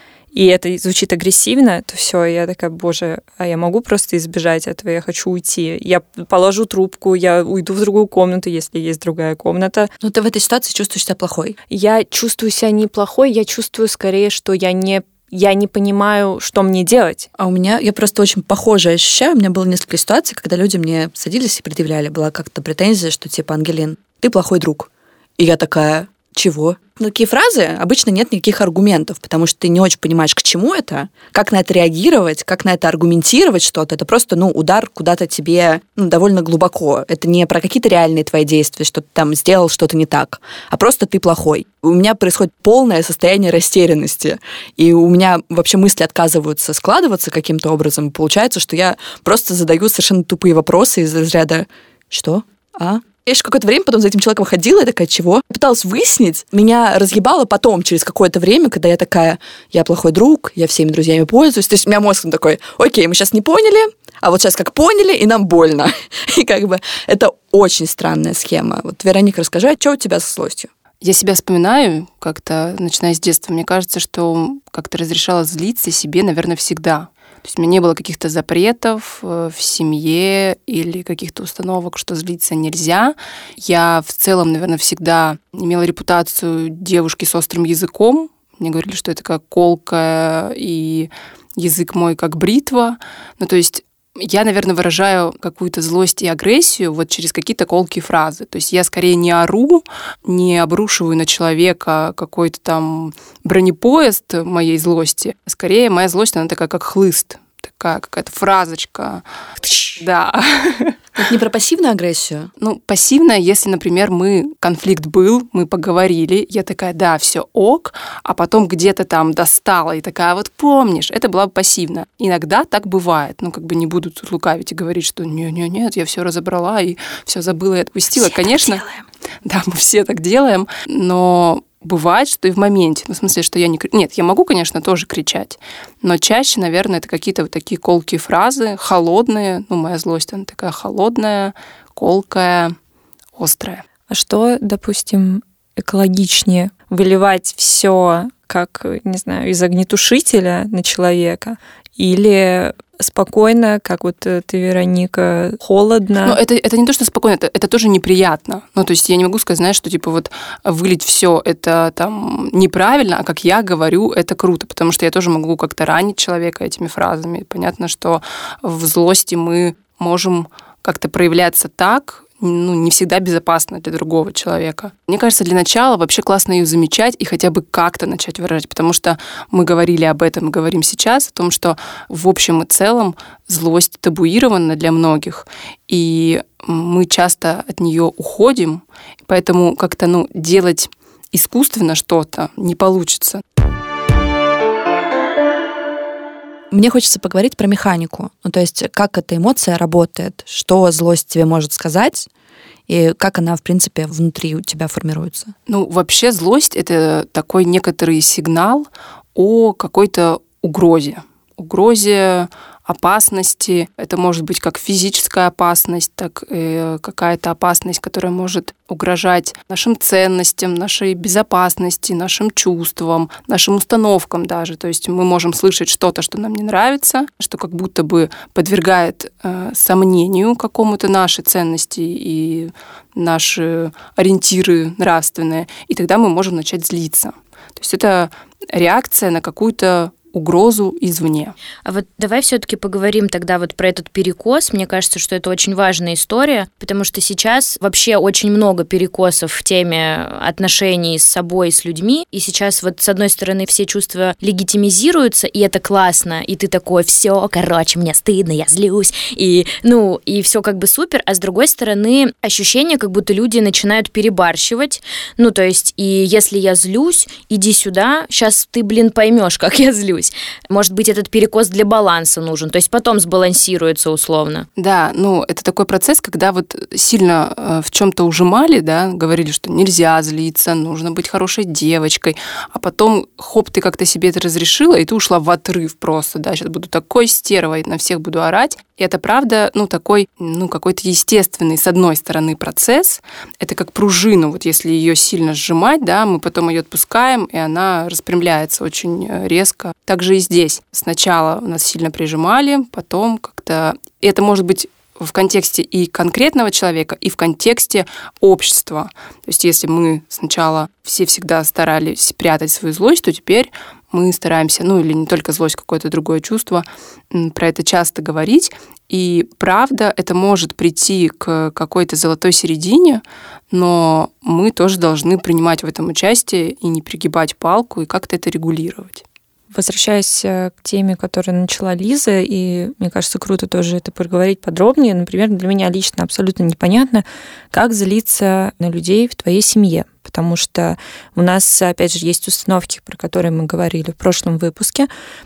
и это звучит агрессивно, то все, я такая, боже, а я могу просто избежать этого, я хочу уйти. Я положу трубку, я уйду в другую комнату, если есть другая комната. Но ты в этой ситуации чувствуешь себя плохой? Я чувствую себя неплохой, я чувствую скорее, что я не я не понимаю, что мне делать. А у меня, я просто очень похоже ощущаю. У меня было несколько ситуаций, когда люди мне садились и предъявляли. Была как-то претензия, что типа, Ангелин, ты плохой друг. И я такая, чего? На такие фразы обычно нет никаких аргументов, потому что ты не очень понимаешь, к чему это, как на это реагировать, как на это аргументировать что-то. Это просто, ну, удар куда-то тебе ну, довольно глубоко. Это не про какие-то реальные твои действия, что ты там сделал что-то не так, а просто ты плохой. У меня происходит полное состояние растерянности, и у меня вообще мысли отказываются складываться каким-то образом. Получается, что я просто задаю совершенно тупые вопросы из разряда «Что? А? Я еще какое-то время потом за этим человеком ходила, и такая, чего? Пыталась выяснить. Меня разъебало потом, через какое-то время, когда я такая, я плохой друг, я всеми друзьями пользуюсь. То есть у меня мозг такой, окей, мы сейчас не поняли, а вот сейчас как поняли, и нам больно. И как бы это очень странная схема. Вот, Вероника, расскажи, а что у тебя со злостью? Я себя вспоминаю как-то, начиная с детства. Мне кажется, что как-то разрешала злиться себе, наверное, всегда. Есть у меня не было каких-то запретов э, в семье или каких-то установок, что злиться нельзя. Я в целом, наверное, всегда имела репутацию девушки с острым языком. Мне говорили, что это как колка и язык мой как бритва. Ну, то есть я, наверное, выражаю какую-то злость и агрессию вот через какие-то колкие фразы. То есть я скорее не ору, не обрушиваю на человека какой-то там бронепоезд моей злости. Скорее моя злость, она такая, как хлыст такая какая-то фразочка. Да. Это не про пассивную агрессию? Ну, пассивная, если, например, мы, конфликт был, мы поговорили, я такая, да, все ок, а потом где-то там достала и такая, вот помнишь, это была бы пассивная. Иногда так бывает, ну, как бы не буду тут лукавить и говорить, что не-не-нет, я все разобрала и все забыла и отпустила. Все Конечно, да, мы все так делаем, но бывает, что и в моменте. Ну, в смысле, что я не... Нет, я могу, конечно, тоже кричать, но чаще, наверное, это какие-то вот такие колкие фразы, холодные. Ну, моя злость, она такая холодная, колкая, острая. А что, допустим, экологичнее? Выливать все как, не знаю, из огнетушителя на человека или спокойно, как вот ты, Вероника, холодно. Но это, это не то, что спокойно, это, это тоже неприятно. Ну, то есть я не могу сказать, знаешь, что типа вот вылить все это там неправильно, а как я говорю, это круто, потому что я тоже могу как-то ранить человека этими фразами. Понятно, что в злости мы можем как-то проявляться так, ну, не всегда безопасно для другого человека. Мне кажется, для начала вообще классно ее замечать и хотя бы как-то начать выражать, потому что мы говорили об этом, говорим сейчас, о том, что в общем и целом злость табуирована для многих, и мы часто от нее уходим, поэтому как-то ну, делать искусственно что-то не получится. Мне хочется поговорить про механику. Ну, то есть, как эта эмоция работает, что злость тебе может сказать, и как она, в принципе, внутри у тебя формируется? Ну, вообще злость — это такой некоторый сигнал о какой-то угрозе. Угрозе опасности. Это может быть как физическая опасность, так и какая-то опасность, которая может угрожать нашим ценностям, нашей безопасности, нашим чувствам, нашим установкам даже. То есть мы можем слышать что-то, что нам не нравится, что как будто бы подвергает э, сомнению какому-то наши ценности и наши ориентиры нравственные. И тогда мы можем начать злиться. То есть это реакция на какую-то угрозу извне. А вот давай все-таки поговорим тогда вот про этот перекос. Мне кажется, что это очень важная история, потому что сейчас вообще очень много перекосов в теме отношений с собой, с людьми. И сейчас вот с одной стороны все чувства легитимизируются, и это классно, и ты такой, все, короче, мне стыдно, я злюсь, и, ну, и все как бы супер, а с другой стороны ощущение, как будто люди начинают перебарщивать, ну, то есть, и если я злюсь, иди сюда, сейчас ты, блин, поймешь, как я злюсь, злюсь. Может быть, этот перекос для баланса нужен, то есть потом сбалансируется условно. Да, ну это такой процесс, когда вот сильно э, в чем-то ужимали, да, говорили, что нельзя злиться, нужно быть хорошей девочкой, а потом хоп, ты как-то себе это разрешила, и ты ушла в отрыв просто, да, сейчас буду такой стервой, на всех буду орать. И это правда, ну, такой, ну, какой-то естественный, с одной стороны, процесс. Это как пружину, вот если ее сильно сжимать, да, мы потом ее отпускаем, и она распрямляется очень э, резко. Также и здесь. Сначала нас сильно прижимали, потом как-то... Это может быть в контексте и конкретного человека, и в контексте общества. То есть если мы сначала все всегда старались прятать свою злость, то теперь мы стараемся, ну или не только злость, какое-то другое чувство, про это часто говорить. И правда, это может прийти к какой-то золотой середине, но мы тоже должны принимать в этом участие и не пригибать палку, и как-то это регулировать. Возвращаясь э, к теме, которую начала Лиза, и мне кажется, круто тоже это проговорить подробнее. Например, для меня лично абсолютно непонятно, как злиться на людей в твоей семье. Потому что у нас, опять же, есть установки, про которые мы говорили в прошлом выпуске,